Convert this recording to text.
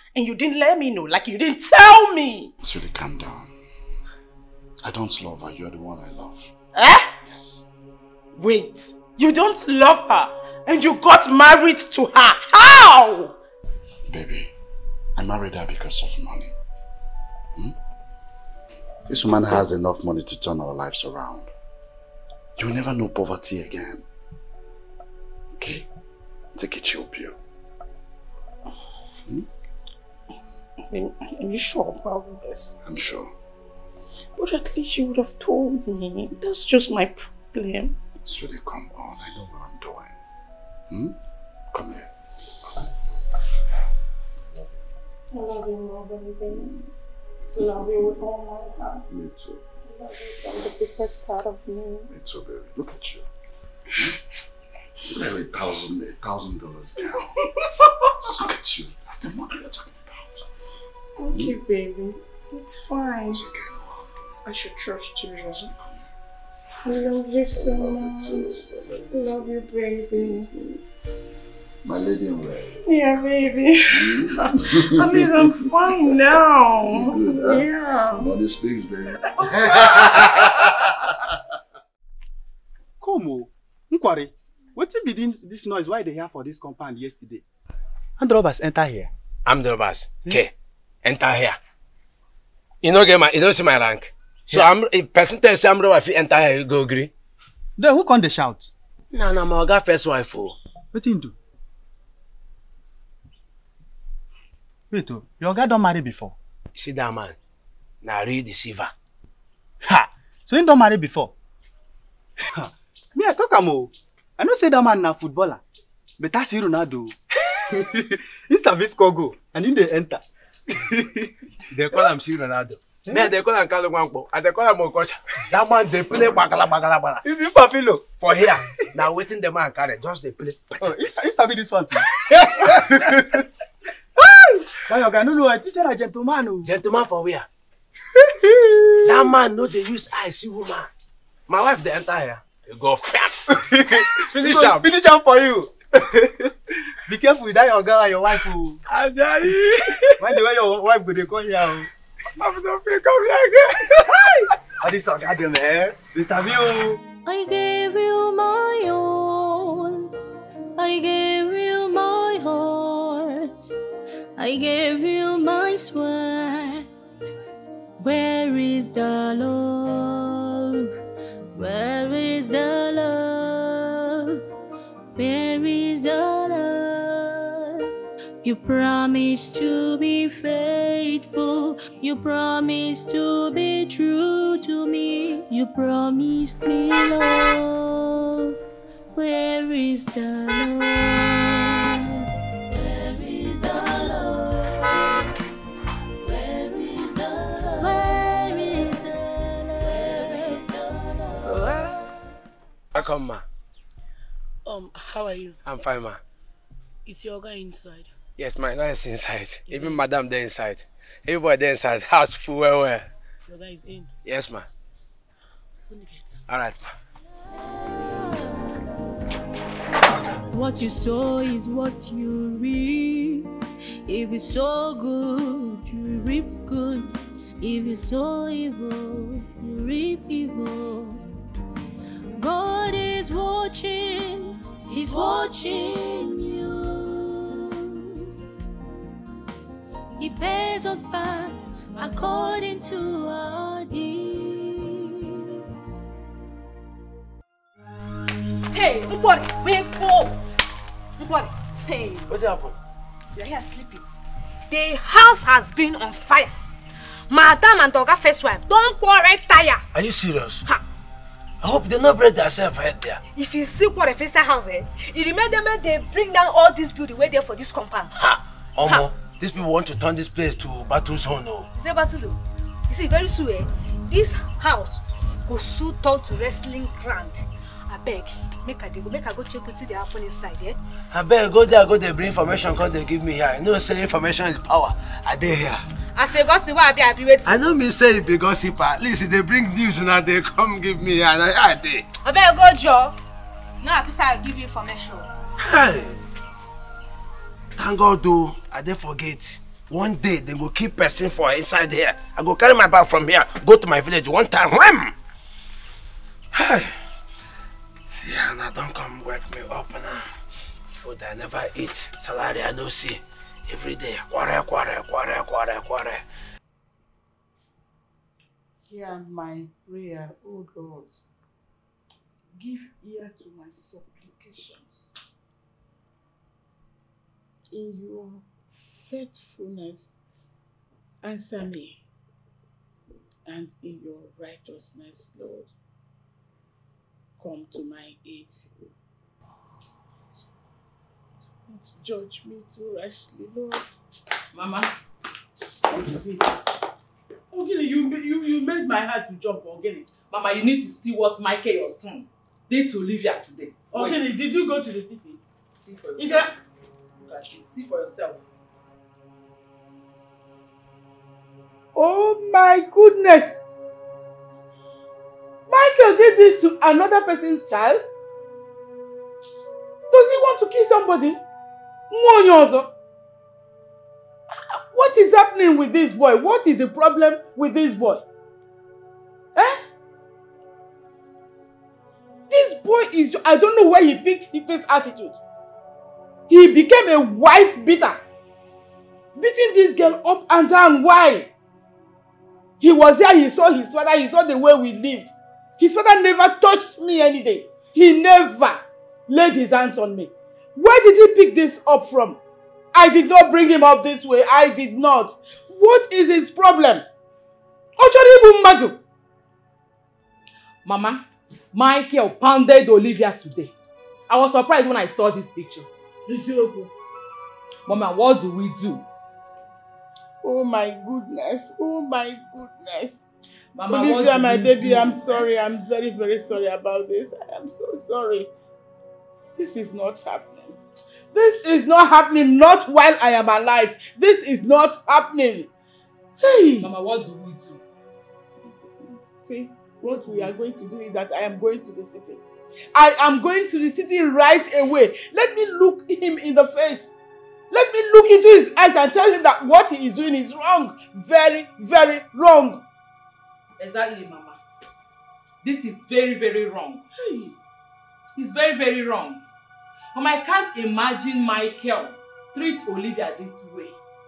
and you didn't let me know, like you didn't tell me. Sweetie, calm down. I don't love her. You're the one I love. Eh? Yes. Wait, you don't love her and you got married to her. How? Baby, I married her because of money. Hmm? This woman has enough money to turn our lives around. You'll never know poverty again. Okay? Take a chill pill. Hmm? Are you sure about this? I'm sure. But at least you would have told me. That's just my problem. Sweetie, come on. I know what I'm doing. Hmm? Come here. I love you more, than anything. I love you with all my heart. Me too. Love you from the deepest part of me. Me too, baby. Look at you. You have a thousand, a thousand dollars now. Just look at you. That's the money you're talking about. Okay, baby. It's fine. It's okay. I should trust you. Trust me. I love you so much. I Love you, baby. My lady in red. Yeah, baby. Hmm? At least I'm fine now. You good, huh? Yeah. Money speaks, baby. Come o, Nkwari, wetin be dis dis noise Why I dey hear for this compound yesterday? Armed robbers enter here. armed robbers hmm? okay enter here you no get my you no see my rank so Yeah. I'm, if person tell you say armed robber fit enter here you go gree Then who come dey shout? na na my oga first wife o Wetin him do? Wait o, your oga don marry before? see dat man na real deceiver Ha! So him don marry before? Me I talk am o. I know say dat man na footballer, better see Ronaldo o. He sabi score goal and him dey enter. dey call am see ronaldo me i dey call am kalu gwankpo i dey call am okocha dat man dey play gbagala gbagala gbagala If you papilo. for here na wetin the man carry just dey play Oh, he sabi this one too. Your guy no know I think say na gentleman o. gentleman for where dat man no dey use eye see woman my wife dey enter here you go fiam finish am Finish am for you. Be careful with that your girl and your wife o. Ajayi. Mind the way your wife go dey come here o. I'm not fit come here again. All this oga dem eh, they sabi o. I gave you my all. I gave you my heart. I gave you my sweat. Where is the love? Where is the love? Where is the love? You promised to be faithful. You promised to be true to me. You promised me love. Where is the love? Where is the love? Where is the love? Where is the love? Where is the love? welcome ma Um, how are you? i'm fine ma Is your guy inside? Yes my guy is inside even madam dey inside everybody dey inside house full well well Your guy is in. yes ma Open the gate. alright ma. What you sow is what you reap. If you sow good, you reap good. If you sow evil, you reap evil. God is watching, He's watching you. He pays us back according to our deeds. Hey, nobody, wake up! Nobody, hey, wetin happen. you're here sleeping. The house has been on fire. Madam and Oga first wife don quarrel tire. are you serious. i hope they no break theirself head there. If you see quarrel inside house, eh, e remain them make they bring down all this building wey dey for this compound. omo these people want to turn this place to battle zone o. You say Batuzo, you see very soon eh, this house go soon turn to wrestling ground. Abeg, make I go, make I go check wetin dey happen inside, eh? abeg go there go dey bring information come dey give me here you know say information is power i dey here. As a gossip wey I be, I be wetin? i no mean say be gossiper at least dey bring news una dey come give me here na here i dey. Abeg go Joe. No happy say I give you information. Hey! Thank god o i dey forget one day dem go keep person for inside here i go carry my bag from here go to my village one time wham! Hey! see ana don come wake me up now food i never eat salary i no see every day quarrel quarrel quarrel quarrel quarrel. Hear my prayer, O Lord. Give ear to my supplications. In your faithfulness, answer me. And in your righteousness, Lord, come to my aid. Don't judge me too rashly, Lord. Mama. What is it? Ogini, you, you, you made my heart to jump, Ogini. Mama, you need to see what Michael, your son, did to Olivia today. Ogini, did you go to the city? See for If yourself. See for yourself. Oh my goodness! Michael did this to another person's child? Does he want to kill somebody? What is happening with this boy? What is the problem with this boy? Eh? This boy is, I don't know where he picked this attitude. He became a wife beater. Beating this girl up and down. Why? He was there, he saw his father, he saw the way we lived. His father never touched me any day. He never laid his hands on me. Where did he pick this up from? I did not bring him up this way. I did not. What is his problem? Igbu mmadụ? Mama, Michael pounded Olivia today. I was surprised when I saw this picture. Eziokwu. Mama, what do we do? Oh my goodness. Oh my goodness. Mama, Olivia, what do my we baby, do? I'm sorry. I'm very, very sorry about this. I am so sorry. This is not happening. This is not happening. Not while I am alive. This is not happening. Hey. Mama, what do we do? See, what we are going to do is that I am going to the city. I am going to the city right away. Let me look him in the face. Let me look into his eyes and tell him that what he is doing is wrong. Very, very wrong. Exactly, Mama. This is very, very wrong. It's very, very wrong. Mama, I can't imagine Michael treat Olivia this way